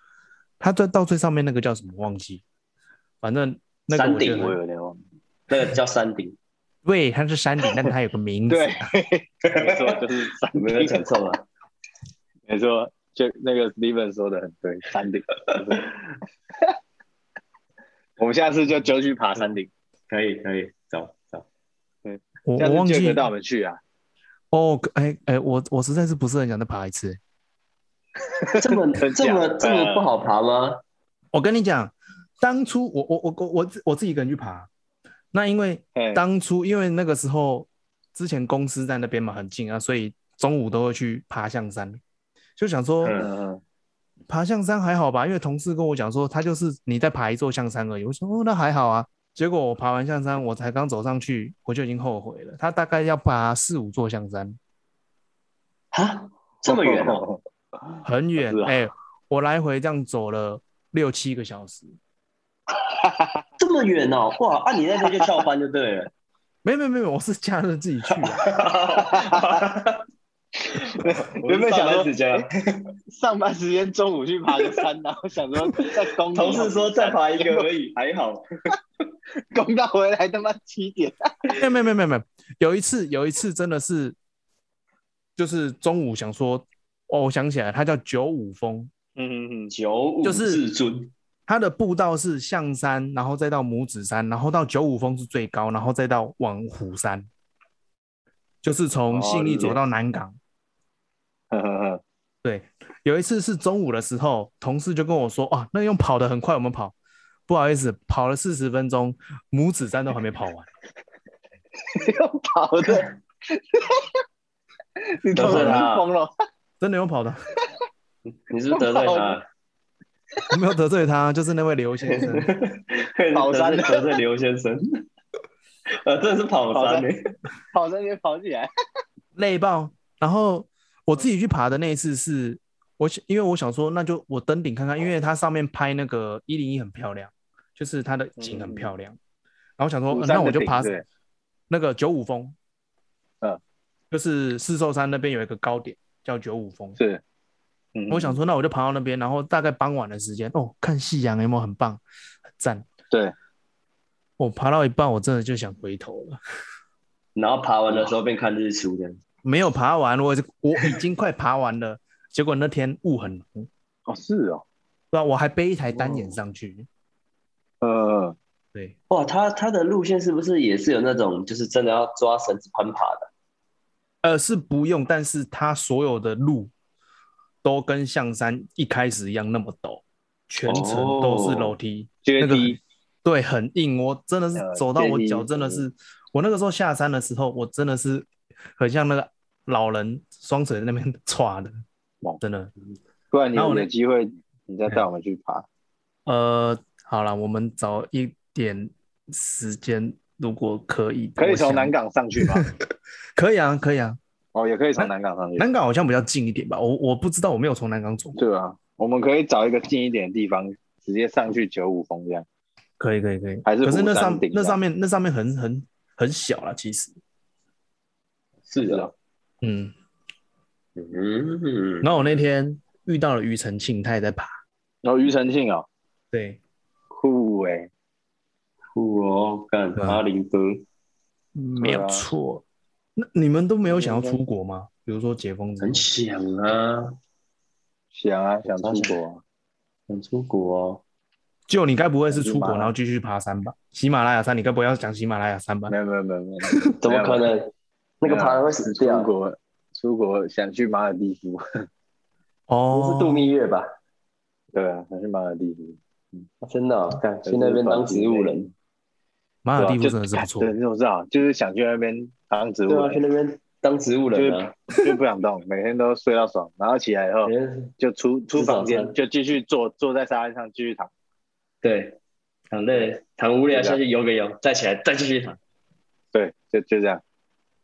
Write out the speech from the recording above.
它最到最上面那个叫什么？忘记，反正那个山我觉顶得我很有点忘了。那个叫山顶，对，它是山顶，但它有个名字。对， 没错，就是山有没有讲顶。错啊？没错，就那个 Steven 说的很对，山 顶。就是我们下次就就去爬山顶，可以可以，走走，我下我忘次就记可以带我们去啊。哦，哎哎，我我实在是不是很想再爬一次。这 么真假这么这么不好爬吗？我跟你讲，当初我我我我我自我自己一个人去爬，那因为嘿当初因为那个时候之前公司在那边嘛很近啊，所以中午都会去爬象山，就想说嗯嗯，爬象山还好吧，因为同事跟我讲说，他就是你在爬一座象山而已。我说哦，那还好啊。结果我爬完象山，我才刚走上去，我就已经后悔了。他大概要爬四五座象山，啊，这么远哦，很远是。啊哎、我来回这样走了六七个小时。这么远哦，哇！啊，你那天就翘班就对了，没有没有没有，我是假日自己去啊的、原本想说 我是上班时间啊上班时间中午去爬个山，然后想说在公里 同事说再爬一个而已，还好。公到回来他妈七点， 没有没有没有没有没有，有一次有一次真的是，就是中午想说，哦，我想起来，它叫九五峰，嗯嗯嗯，九五就是至 尊，它的步道是象山，然后再到拇指山，然后到九五峰是最高，然后再到往虎山，就是从信义走到南港。嗯呵呵呵，对，有一次是中午的时候，同事就跟我说：“啊，那用跑的很快，我们跑，不好意思，跑了四十分钟，拇指山都还没跑完。又跑 的，你同啊事疯了，真的有 跑的，你是不是得罪他？我没有得罪他，就是那位刘先生。跑山 得罪得罪刘先 生，呃，真的是跑山欸跑山也跑起来，累爆。然后我自己去爬的那一次是，我想因为我想说，那就我登顶看看，因为它上面拍那个一零一很漂亮，就是它的景很漂亮。然后想说，虎呃山那我的就顶爬对那个九五峰，嗯，就是四兽山那边有一个高点叫九五峰。是，嗯我想说，那我就爬到那边，然后大概傍晚的时间，哦，看夕阳有没有很棒，很赞。对，我爬到一半，我真的就想回头了，然后爬完的时候便看日出这样。没有爬完，我我已经快爬完了，结果那天雾很浓，哦是哦，对啊，我还背一台单眼上去。呃，对，哇，他他的路线是不是也是有那种就是真的要抓绳子攀爬的？呃，是不用，但是它所有的路都跟象山一开始一样那么陡，全程都是楼梯，哦阶那个梯很对，很硬。我真的是呃走到我阶梯脚真的是，我那个时候下山的时候，我真的是很像那个老人双腿在那边 歘的哇，真的。不然你然后哎有呢有机会，你再带我们去爬。呃，好了，我们找一点时间，如果可以，可以我从想南，港上去 吗？可以啊，可以啊。哦，也可以从南港上去。南港好像比较近一点吧，我我不知道，我没有从南港走过。对啊，我们可以找一个近一点的地方，直接上去九五峰这样。可以可以可以，还是可是那虎上山顶啊那这样上面那上面很很很小了，其实，是啊，嗯。嗯，然后我那天遇到了庾澄庆，他也在爬，然后庾澄庆哦，对，酷哎、酷哦，干对啊阿林哥，嗯没啊有错。那你们都没有想要出国吗？比如说解封之后很，想啊，想啊，想出国、啊。想出国哦。就你该不会是喜出马国拉然后继续爬山吧？喜马拉雅山，你该不会要讲喜马拉雅山吧啊没？有没有没有没有，怎么可能？那个爬的会死没有？掉出，国出国想去马尔地夫，不哦，是度蜜月吧？对啊，还是马尔蒂夫，真的、哦，看去那边当植物人，马尔对啊蒂夫就真的是不错对，，这我知道，就是想去那边当植物对啊，去人，那边当植物人啊，就就不想动，每天都睡到爽，然后起来以后感觉就出出吃早房间，餐就继续坐坐在沙滩上继续躺。对，躺累躺无聊啊下去游个泳，再起来再继续躺，对，就就这样，